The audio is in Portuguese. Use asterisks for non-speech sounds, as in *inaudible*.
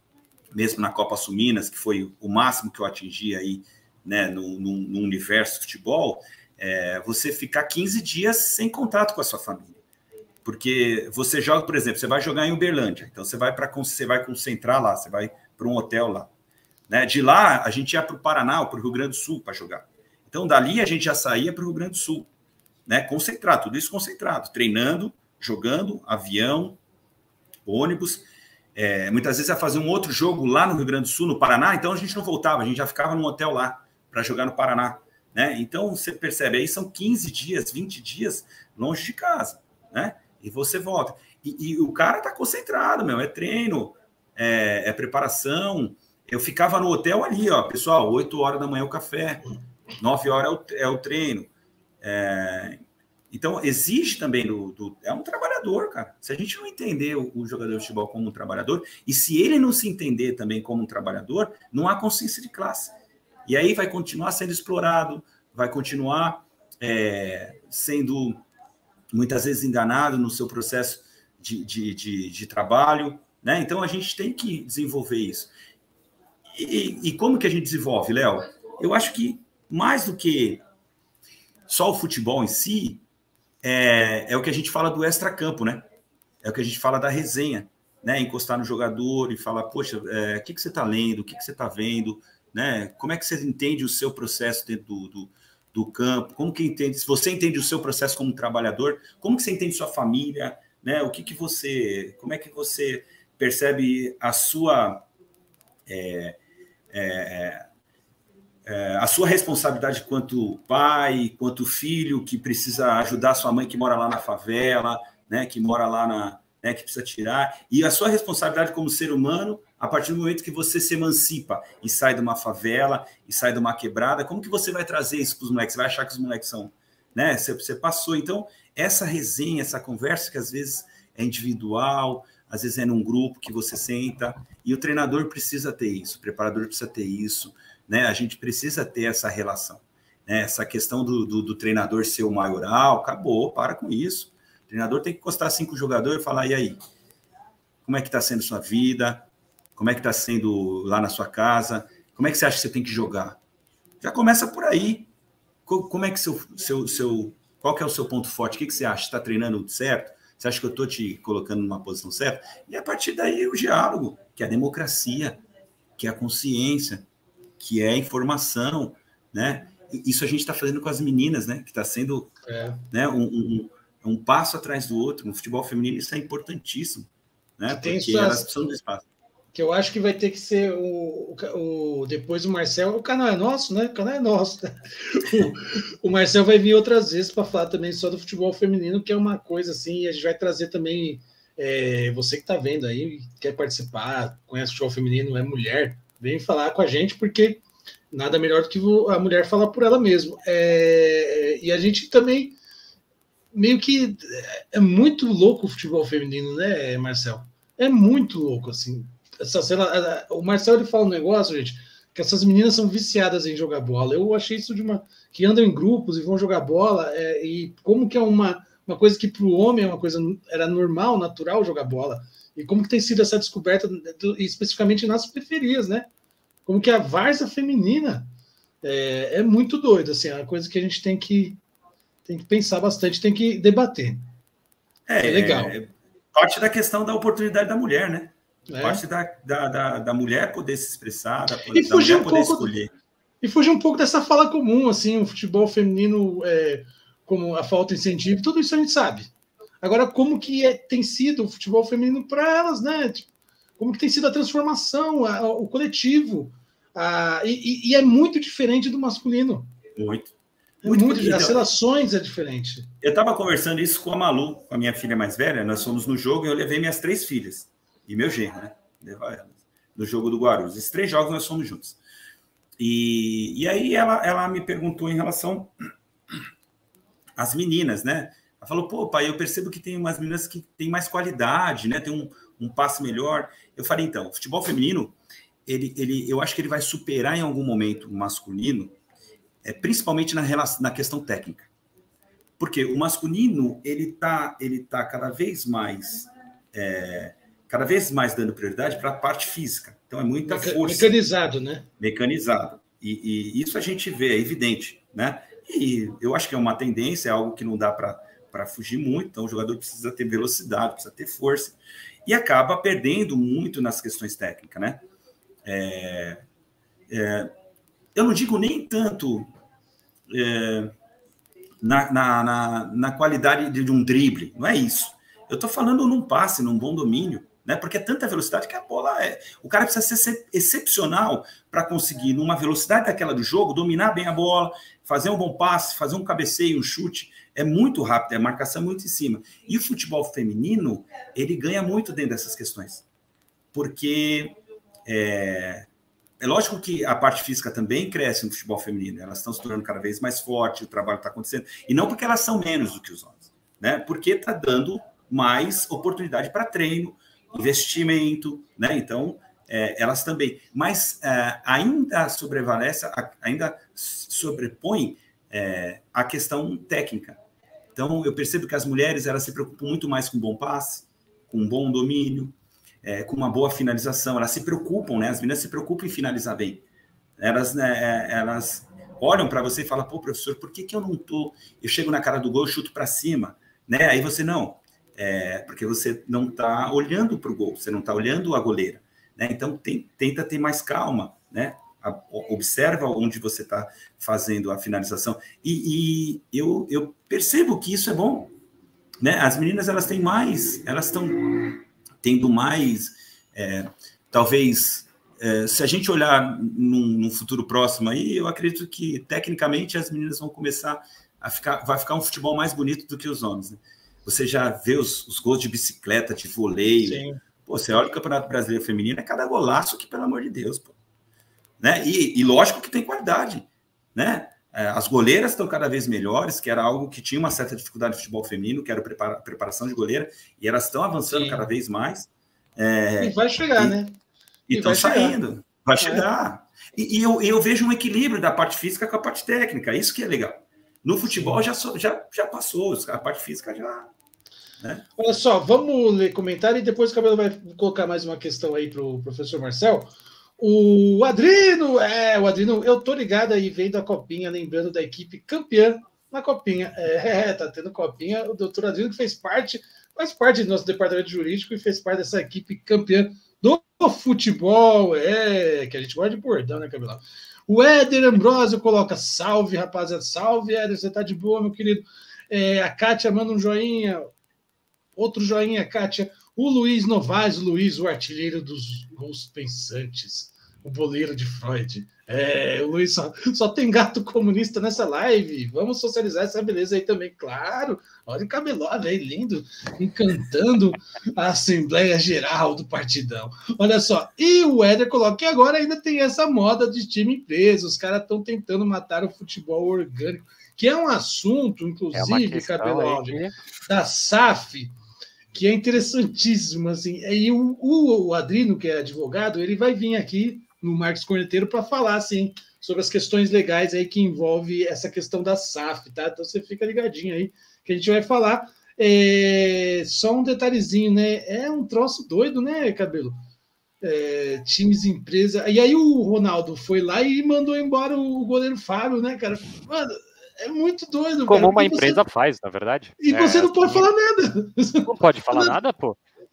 mesmo na Copa Suminas, que foi o máximo que eu atingi aí né, no, no, no universo futebol, é, você ficar 15 dias sem contato com a sua família. Porque você joga, por exemplo, você vai jogar em Uberlândia, então você vai para você vai concentrar lá, você vai para um hotel lá. Né? De lá, a gente ia para o Paraná ou para o Rio Grande do Sul para jogar. Então, dali a gente já saía para o Rio Grande do Sul, né? concentrado, tudo isso concentrado, treinando, jogando, avião, ônibus. É, muitas vezes ia fazer um outro jogo lá no Rio Grande do Sul, no Paraná, então a gente não voltava, a gente já ficava num hotel lá para jogar no Paraná. Né? Então, você percebe, aí são 15 dias, 20 dias longe de casa, né? E você volta. E, e o cara tá concentrado, meu, é treino, é, é, preparação. Eu ficava no hotel ali, ó, pessoal, 8 horas da manhã o café, 9 horas é o, é o treino. É, então, exige também do, do, É um trabalhador, cara. Se a gente não entender o, o, jogador de futebol como um trabalhador, e se ele não se entender também como um trabalhador, não há consciência de classe. E aí vai continuar sendo explorado, vai continuar é, sendo muitas vezes enganado no seu processo de, de, de, de trabalho. Né? Então a gente tem que desenvolver isso. E, e como que a gente desenvolve, Léo? Eu acho que mais do que só o futebol em si, é, é o que a gente fala do extra-campo, né? É o que a gente fala da resenha, né? Encostar no jogador e falar, poxa, é, o que, que você está lendo, o que, que você está vendo, né? Como é que você entende o seu processo dentro do, do, do, campo? Como que entende? Se você entende o seu processo como trabalhador, como que você entende sua família? Né? O que, que você, como é que você percebe a sua é, é, é, a sua responsabilidade quanto pai, quanto filho que precisa ajudar sua mãe que mora lá na favela, né? Que mora lá na, né, que precisa tirar, e a sua responsabilidade como ser humano a partir do momento que você se emancipa e sai de uma favela e sai de uma quebrada, como que você vai trazer isso para os moleques? Você vai achar que os moleques são, né? Você, você, passou. Então, essa resenha, essa conversa que às vezes é individual, às vezes é num grupo que você senta, e o treinador precisa ter isso, o preparador precisa ter isso, né? A gente precisa ter essa relação. Né? Essa questão do, do, do treinador ser o maioral, acabou, para com isso. O treinador tem que encostar cinco jogadores e falar: e aí? Como é que está sendo sua vida? Como é que está sendo lá na sua casa? Como é que você acha que você tem que jogar? Já começa por aí. Como é que seu, seu, seu qual que é o seu ponto forte? O que, que você acha? Está treinando certo? Você acha que eu estou te colocando numa posição certa? E a partir daí o diálogo, que é a democracia, que é a consciência, que é informação, né? Isso a gente está fazendo com as meninas, né? Que está sendo é. né, um, um, um passo atrás do outro. No futebol feminino isso é importantíssimo, né? Porque suas... elas precisam de espaço. Que eu acho que vai ter que ser o, o, o depois o Marcel. O canal é nosso, né? O canal é nosso. *laughs* o, o Marcel vai vir outras vezes para falar também só do futebol feminino, que é uma coisa assim. E a gente vai trazer também é, você que está vendo aí, quer participar, conhece o futebol feminino, é mulher, vem falar com a gente, porque nada melhor do que a mulher falar por ela mesma. É, e a gente também meio que é muito louco o futebol feminino, né, Marcel? É muito louco, assim. Essa, lá, o Marcel ele fala um negócio, gente, que essas meninas são viciadas em jogar bola. Eu achei isso de uma. que andam em grupos e vão jogar bola, é, e como que é uma, uma coisa que para o homem é uma coisa era normal, natural jogar bola. E como que tem sido essa descoberta, especificamente nas periferias, né? Como que a Varsa feminina é, é muito doido, assim, é uma coisa que a gente tem que tem que pensar bastante, tem que debater. É, é legal. É, parte da questão da oportunidade da mulher, né? É. Parte da, da, da, da, mulher poder se expressar, da, e um poder pouco, escolher. E fugir um pouco dessa fala comum, assim, o futebol feminino é, como a falta de incentivo, tudo isso a gente sabe. Agora, como que é, tem sido o futebol feminino para elas, né? Tipo, como que tem sido a transformação, a, a, o coletivo. A, e, e, é muito diferente do masculino. Muito. É muito, muito as relações é diferente. Eu estava conversando isso com a Malu, com a minha filha mais velha. Nós fomos no jogo e eu levei minhas três filhas e meu genro, né? Levar elas no jogo do Guarulhos. Esses três jogos nós fomos juntos. E, e aí ela, ela me perguntou em relação às meninas, né? Ela falou, pô, pai, eu percebo que tem umas meninas que têm mais qualidade, né? Tem um, um passe melhor. Eu falei, então, o futebol feminino, ele, ele, eu acho que ele vai superar em algum momento o masculino, é, principalmente na, relação, na questão técnica. Porque o masculino, ele está ele tá cada vez mais... É, cada vez mais dando prioridade para a parte física. Então é muita Meca força. Mecanizado, né? Mecanizado. E, e, isso a gente vê, é evidente, né? E eu acho que é uma tendência, é algo que não dá para fugir muito. Então o jogador precisa ter velocidade, precisa ter força. E acaba perdendo muito nas questões técnicas, né? É, é, eu não digo nem tanto é, na, na, na, na, qualidade de um drible, não é isso. Eu estou falando num passe, num bom domínio né? Porque é tanta velocidade que a bola é. O cara precisa ser excepcional para conseguir, numa velocidade daquela do jogo, dominar bem a bola, fazer um bom passe, fazer um cabeceio, um chute. É muito rápido, é marcação muito em cima. E o futebol feminino, ele ganha muito dentro dessas questões. Porque é, é lógico que a parte física também cresce no futebol feminino, elas estão se tornando cada vez mais fortes, o trabalho está acontecendo. E não porque elas são menos do que os homens, né? Porque está dando mais oportunidade para treino, investimento, né? Então, é, elas também. Mas é, ainda sobrevalece, ainda sobrepõe é, a questão técnica. Então, eu percebo que as mulheres elas se preocupam muito mais com bom passe, com bom domínio, é, com uma boa finalização. Elas se preocupam, né? As meninas se preocupam em finalizar bem. Elas, né, é, elas olham para você e falam: pô, professor, por que, que eu não tô? Eu chego na cara do gol, eu chuto para cima, né? Aí você não é, porque você não está olhando para o gol, você não está olhando a goleira. Né? Então, tem, tenta ter mais calma, né? observa onde você está fazendo a finalização. E, e, eu, eu percebo que isso é bom. Né? As meninas, elas têm mais, elas estão tendo mais, é, talvez, é, se a gente olhar num, num, futuro próximo aí, eu acredito que, tecnicamente, as meninas vão começar a ficar, vai ficar um futebol mais bonito do que os homens. Né? Você já vê os, os gols de bicicleta, de voleio. Sim. Pô, você olha o Campeonato Brasileiro Feminino, é cada golaço que, pelo amor de Deus, pô. Né? E, e lógico que tem qualidade, né? É, as goleiras estão cada vez melhores, que era algo que tinha uma certa dificuldade no futebol feminino, que era a prepara preparação de goleira, e elas estão avançando Sim. cada vez mais. É, e vai chegar, e, né? E estão saindo, chegar. vai é. chegar. E, e eu, eu, vejo um equilíbrio da parte física com a parte técnica, isso que é legal. No futebol já, já, já passou, a parte física já, né? Olha só, vamos ler comentário e depois o Cabelo vai colocar mais uma questão aí para o professor Marcel. O Adrino, é, o Adrino, eu tô ligado aí, vendo a copinha, lembrando da equipe campeã na copinha. *laughs* É, tá tendo copinha. O doutor Adrino que fez parte, faz parte do nosso departamento jurídico e fez parte dessa equipe campeã do futebol. É, que a gente gosta de bordão, né, Cabelão? O Éder Ambrosio coloca salve, rapaziada, salve, Éder, você tá de boa, meu querido. É, a Kátia manda um joinha. Outro joinha, Kátia. O Luiz Novaes, o Luiz, o artilheiro dos gols pensantes, o boleiro de Freud. É, o Luiz só, só tem gato comunista nessa live. Vamos socializar essa beleza aí também, claro. Olha o cabelado aí, lindo, encantando a Assembleia Geral do Partidão. Olha só, e o Éder coloca que agora ainda tem essa moda de time preso. Os caras estão tentando matar o futebol orgânico, que é um assunto, inclusive, é da SAF que é interessantíssimo, assim. E o, o, o Adrino, que é advogado, ele vai vir aqui no Marcos Corneteiro para falar, assim, sobre as questões legais aí que envolve essa questão da SAF, tá? Então você fica ligadinho aí, que a gente vai falar. É, só um detalhezinho, né? É um troço doido, né, Cabelo? É, times, empresa. E aí o Ronaldo foi lá e mandou embora o goleiro Fábio, né, cara? Mano, é muito doido. Como cara, uma empresa você... faz, na verdade. E é, você não pode falar nada. Não pode falar nada, pô.